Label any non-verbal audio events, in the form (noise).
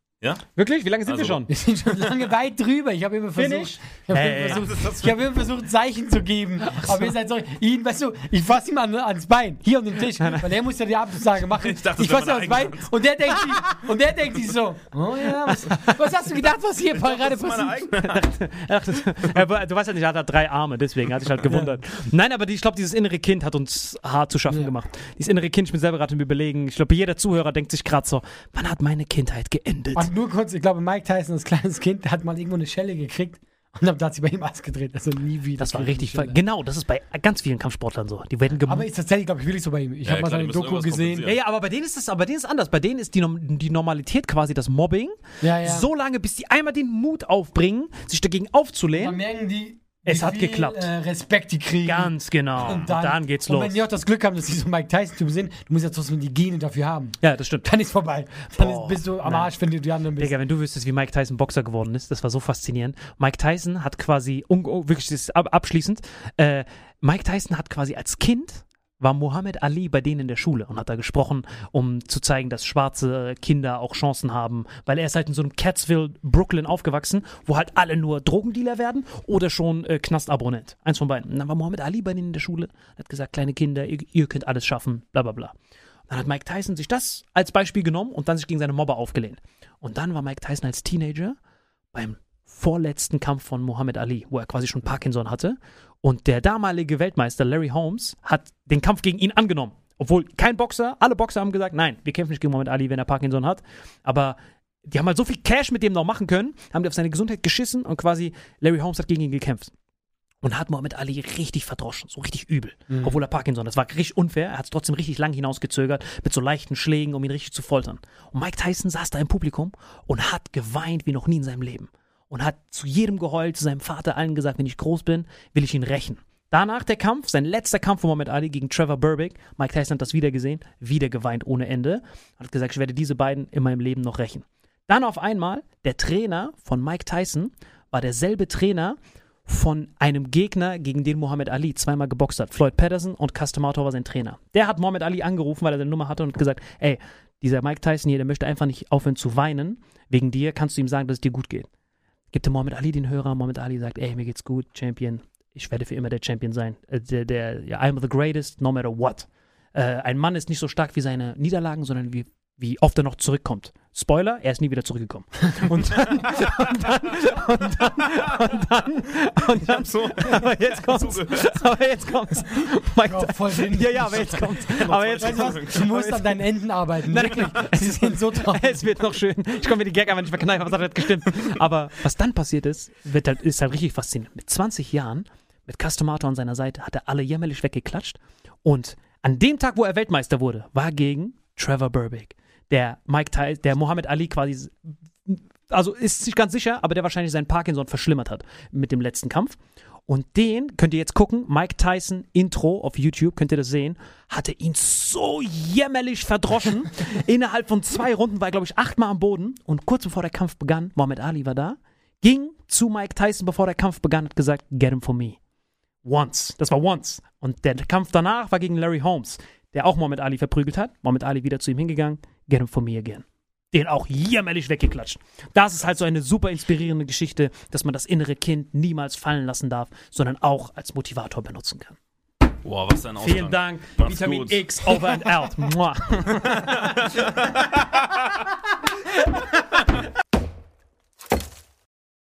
Ja? Wirklich? Wie lange sind wir Also- schon? Wir sind schon lange weit drüber. Ich habe immer versucht, Finish? ich habe Hey, immer, versucht, ich hab immer versucht, Zeichen zu geben. Aber ihr seid so, ihn, weißt du, ich fasse ihm an, ans Bein, hier an den Tisch, weil er muss ja die Absage machen. Ich, dachte, wäre fasse ihm ans Bein und der denkt sich, und der denkt sich so, oh ja, was, was hast du gedacht, was hier gerade passiert? (laughs) Ach, das, er war- du weißt ja nicht, er hat halt drei Arme, deswegen hat sich halt gewundert. Nein, aber die, ich glaube, dieses innere Kind hat uns hart zu schaffen Ja. gemacht. Dieses innere Kind, ich bin selber gerade im Überlegen. Ich glaube, jeder Zuhörer denkt sich gerade so, wann hat meine Kindheit geendet? Und nur kurz, ich glaube, Mike Tyson als kleines Kind, hat mal irgendwo eine Schelle gekriegt und dann hat sich bei ihm Ass gedreht. Also nie wieder. Das war richtig, genau, das ist bei ganz vielen Kampfsportlern so. Die werden Aber gemobbt. ist tatsächlich, glaube ich, wirklich so bei ihm. Ich Ja, habe mal seine Doku gesehen. Ja, ja, aber bei denen ist das, aber bei denen ist anders. Bei denen ist die, die Normalität quasi das Mobbing. Ja, ja. So lange, bis die einmal den Mut aufbringen, sich dagegen aufzulehnen. Dann merken die, Es hat geklappt. Äh, Respekt die kriegen. Ganz genau. Und dann, geht's und los. wenn die auch das Glück haben, dass sie so Mike Tyson-Typen sind, du musst ja trotzdem die Gene dafür haben. Ja, das stimmt. Dann ist vorbei. Dann Boah, ist, bist du am nein. Arsch, wenn du die anderen bist. Digga, wenn du wüsstest, wie Mike Tyson Boxer geworden ist, das war so faszinierend. Mike Tyson hat quasi, wirklich das ab, abschließend, äh, Mike Tyson hat quasi als Kind war Muhammad Ali bei denen in der Schule und hat da gesprochen, um zu zeigen, dass schwarze Kinder auch Chancen haben, weil er ist halt in so einem Cattsville, Brooklyn aufgewachsen, wo halt alle nur Drogendealer werden oder schon äh, Knastabonnent. Eins von beiden. Und dann war Muhammad Ali bei denen in der Schule, hat gesagt, kleine Kinder, ihr, ihr könnt alles schaffen, bla bla bla. Dann hat Mike Tyson sich das als Beispiel genommen und dann sich gegen seine Mobber aufgelehnt. Und dann war Mike Tyson als Teenager beim vorletzten Kampf von Muhammad Ali, wo er quasi schon Parkinson hatte. Und der damalige Weltmeister Larry Holmes hat den Kampf gegen ihn angenommen. Obwohl kein Boxer, alle Boxer haben gesagt, nein, wir kämpfen nicht gegen Muhammad Ali, wenn er Parkinson hat. Aber die haben halt so viel Cash mit dem noch machen können, haben die auf seine Gesundheit geschissen und quasi Larry Holmes hat gegen ihn gekämpft. Und hat Muhammad Ali richtig verdroschen, so richtig übel. Obwohl er Parkinson hat. Das war richtig unfair. Er hat es trotzdem richtig lang hinausgezögert, mit so leichten Schlägen, um ihn richtig zu foltern. Und Mike Tyson saß da im Publikum und hat geweint wie noch nie in seinem Leben. Und hat zu jedem geheult, zu seinem Vater allen gesagt, wenn ich groß bin, will ich ihn rächen. Danach der Kampf, sein letzter Kampf von Muhammad Ali gegen Trevor Burbick. Mike Tyson hat das wieder gesehen, wieder geweint ohne Ende. Hat gesagt, ich werde diese beiden in meinem Leben noch rächen. Dann auf einmal, der Trainer von Mike Tyson war derselbe Trainer von einem Gegner, gegen den Muhammad Ali zweimal geboxt hat. Floyd Patterson und Castamato war sein Trainer. Der hat Muhammad Ali angerufen, weil er seine Nummer hatte und gesagt, ey, dieser Mike Tyson hier, der möchte einfach nicht aufhören zu weinen. Wegen dir kannst du ihm sagen, dass es dir gut geht. Gibt der Muhammad Ali den Hörer, Muhammad Ali sagt, ey, mir geht's gut, Champion. Ich werde für immer der Champion sein. Äh, Der, der, ja, I'm the greatest, no matter what. Äh, ein Mann ist nicht so stark wie seine Niederlagen, sondern wie, wie oft er noch zurückkommt. Spoiler, er ist nie wieder zurückgekommen. Und dann, und dann, und dann, und dann, und dann, so aber jetzt kommt's, aber jetzt kommt's. Mike, Ja, voll Sinn. ja, ja, aber jetzt kommt's. Aber jetzt Weißt du was? Du musst an deinen Enden arbeiten. Nein, Wirklich. Sie sind so traurig. es wird noch schön. Ich komme mir die Gag einfach nicht mehr kneifen, aber es hat halt gestimmt. Aber was dann passiert ist, wird halt, ist halt richtig faszinierend. Mit 20 Jahren, mit Customator an seiner Seite, hat er alle jämmerlich weggeklatscht. Und an dem Tag, wo er Weltmeister wurde, war gegen Trevor Burbick, der Mike Ty der Muhammad Ali quasi, also ist nicht ganz sicher, aber der wahrscheinlich seinen Parkinson verschlimmert hat mit dem letzten Kampf. Und den könnt ihr jetzt gucken, Mike Tyson Intro auf YouTube, könnt ihr das sehen, hatte ihn so jämmerlich verdroschen. (laughs) Innerhalb von zwei Runden war er, glaube ich, achtmal am Boden. Und kurz bevor der Kampf begann, Muhammad Ali war da, ging zu Mike Tyson, bevor der Kampf begann, hat gesagt, get him for me. Once. Das war once. Und der Kampf danach war gegen Larry Holmes, der auch Muhammad Ali verprügelt hat. Muhammad Ali wieder zu ihm hingegangen, get him for me again. Den auch jämmerlich weggeklatscht. Das ist halt so eine super inspirierende Geschichte, dass man das innere Kind niemals fallen lassen darf, sondern auch als Motivator benutzen kann. Boah, was ein Ausgang. Vielen Dank. Macht's Vitamin gut. X over and out. (laughs) (laughs) (laughs)